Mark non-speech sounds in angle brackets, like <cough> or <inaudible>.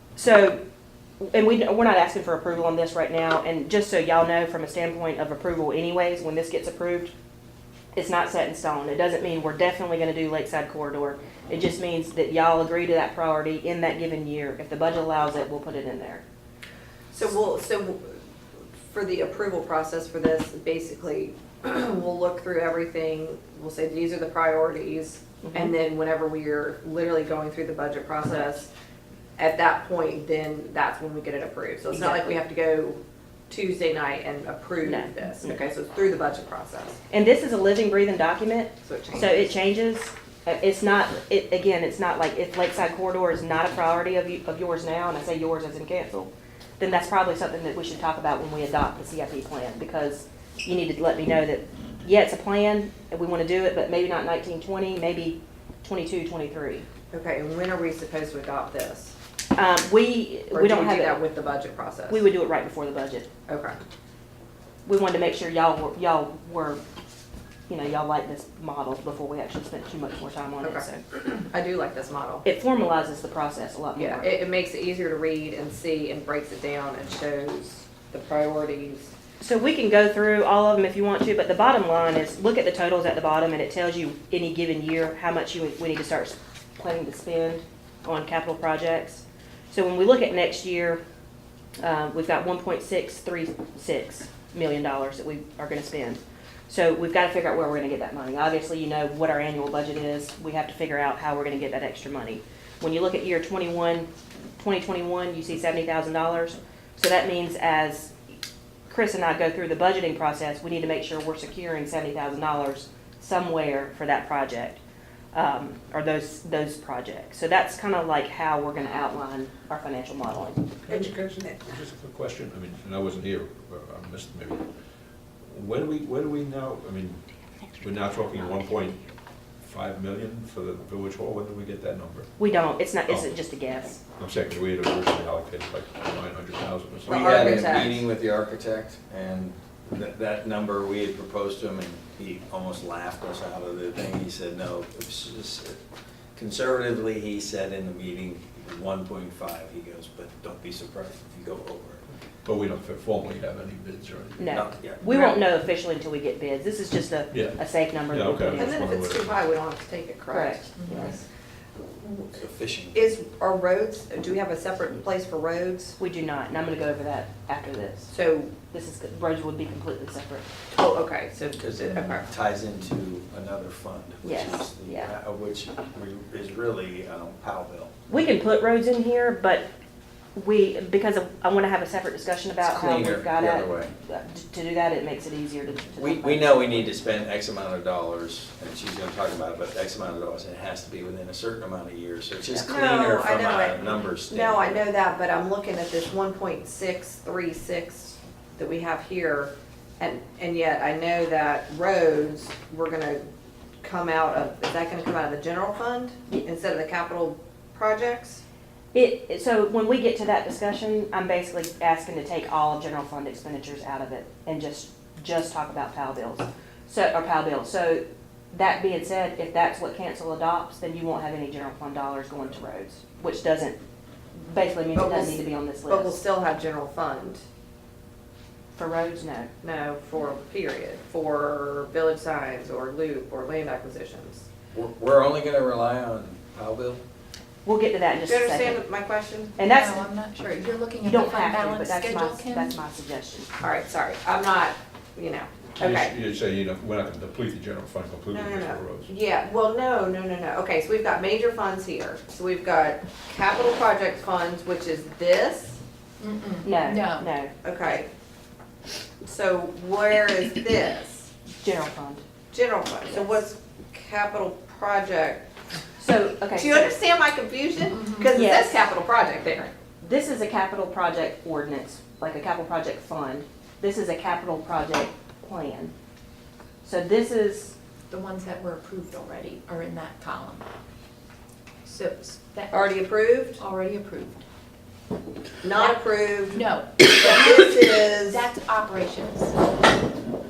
so, and we, we're not asking for approval on this right now, and just so y'all know, from a standpoint of approval anyways, when this gets approved, it's not set in stone. It doesn't mean we're definitely gonna do Lakeside Corridor. It just means that y'all agree to that priority in that given year. If the budget allows it, we'll put it in there. So we'll, so for the approval process for this, basically, <clears throat> we'll look through everything, we'll say these are the priorities, Mm-hmm. and then whenever we're literally going through the budget process, at that point, then that's when we get it approved. So it's not like we have to go Tuesday night and approve No. this. Okay, so it's through the budget process, And this is a living, breathing document, so it changes. So it changes, Uh, it's not, it, again, it's not like, if Lakeside Corridor is not a priority of you, of yours now, and I say yours as in cancel, then that's probably something that we should talk about when we adopt the CIP plan, because you need to let me know that, yeah, it's a plan, and we wanna do it, but maybe not nineteen twenty, maybe twenty-two, twenty-three. Okay, and when are we supposed to adopt this? Um, we, Or we do don't do that have it, with the budget process? we would do it right before the budget. Okay, We wanted to make sure y'all were, y'all were, you know, y'all liked this model before we actually spent too much more time on it, Okay. so. I do like this model. It formalizes the process a lot more. Yeah, it, it makes it easier to read and see and breaks it down and shows the priorities. So we can go through all of them if you want to, but the bottom line is, look at the totals at the bottom, and it tells you any given year, how much you, we need to start planning to spend on capital projects. So when we look at next year, uh, we've got one point six three six million dollars that we are gonna spend. So we've gotta figure out where we're gonna get that money. Obviously, you know what our annual budget is, we have to figure out how we're gonna get that extra money. When you look at year 21, 2021, you see seventy thousand dollars. So that means as Chris and I go through the budgeting process, we need to make sure we're securing seventy thousand dollars somewhere for that project, um, or those, those projects. So that's kind of like how we're gonna outline our financial modeling. Education. Just a quick question, I mean, and I wasn't here, or I missed maybe. When do we, when do we now, I mean, we're now talking one point five million for the village hall, when did we get that number? We don't, it's not, Oh. it's just a guess. I'm saying, 'cause we had originally allocated like nine hundred thousand or The We something. had a architect. meeting with the architect, and that, that number, we had proposed to him, and he almost laughed us out of the thing. He said, no, it's just- uh, conservatively, he said in the meeting, one point five, he goes, but don't be surprised if you go over. it." But we don't formally have any bids or anything. No. Not yet. We won't know officially until we get bids. This is just a, Yeah. a safe number. that we Yeah, put okay. And in. then if it's too high, we don't have to take it, correct? Mm-hmm. Correct. Yes. It's a fishing. Is, are roads, do we have a separate place for roads? We do not, and I'm gonna go over that after this. So, This is, roads would be completely separate. oh, okay, so, Because it okay. ties into another fund, which Yes, is, the- yeah. uh, which re- is really um, Powellville. We can put roads in here, but we, because of- I wanna have a separate discussion about It's how cleaner we've got the it. other way. To do that, it makes it easier to. to We, talk we about. know we need to spend X amount of dollars, and she's gonna talk about it, but X amount of dollars, and it has to be within a certain amount of years, so it's just No, cleaner I from know a it. numbers No, I standpoint. know that, but I'm looking at this one point six three six that we have here, and, and yet I know that roads, we're gonna come out of, is that gonna come out of the general fund instead of the capital projects? It, it- so when we get to that discussion, I'm basically asking to take all general fund expenditures out of it and just, just talk about PAL bills. So, or PAL bills. So that being said, if that's what council adopts, then you won't have any general fund dollars going to roads, which doesn't, basically means But it we'll doesn't s- need to be on this But we'll list. still have general fund, For roads, no. no, for period, for village signs or loop or land acquisitions. We're, we're only gonna rely on Powellville? We'll get to that in Do just you a second. understand my question? And that's, No, I'm not sure. You're looking you at the don't fund have to, but balance that's schedule, my, Kim? that's my suggestion. All right, sorry, I'm not, you know, You- okay. You say, you know, we're not gonna deplete the general fund completely No, no, just for no. roads. Yeah, well, no, no, no, no. Okay, so we've got major funds here. So we've got capital project funds, which is this, Mm-mm. No, No. no, okay. So <coughs> where is this? general fund. General fund. So what's capital project? So, okay. Do you so- Mm-hmm. understand my confusion? Because it Yes. says capital project there. This is a capital project ordinance, like a capital project fund. This is a capital project plan. So this is, The ones that were approved already are in that column. So s- that. Already approved, Already approved. not approved. No, But This is, that's operations.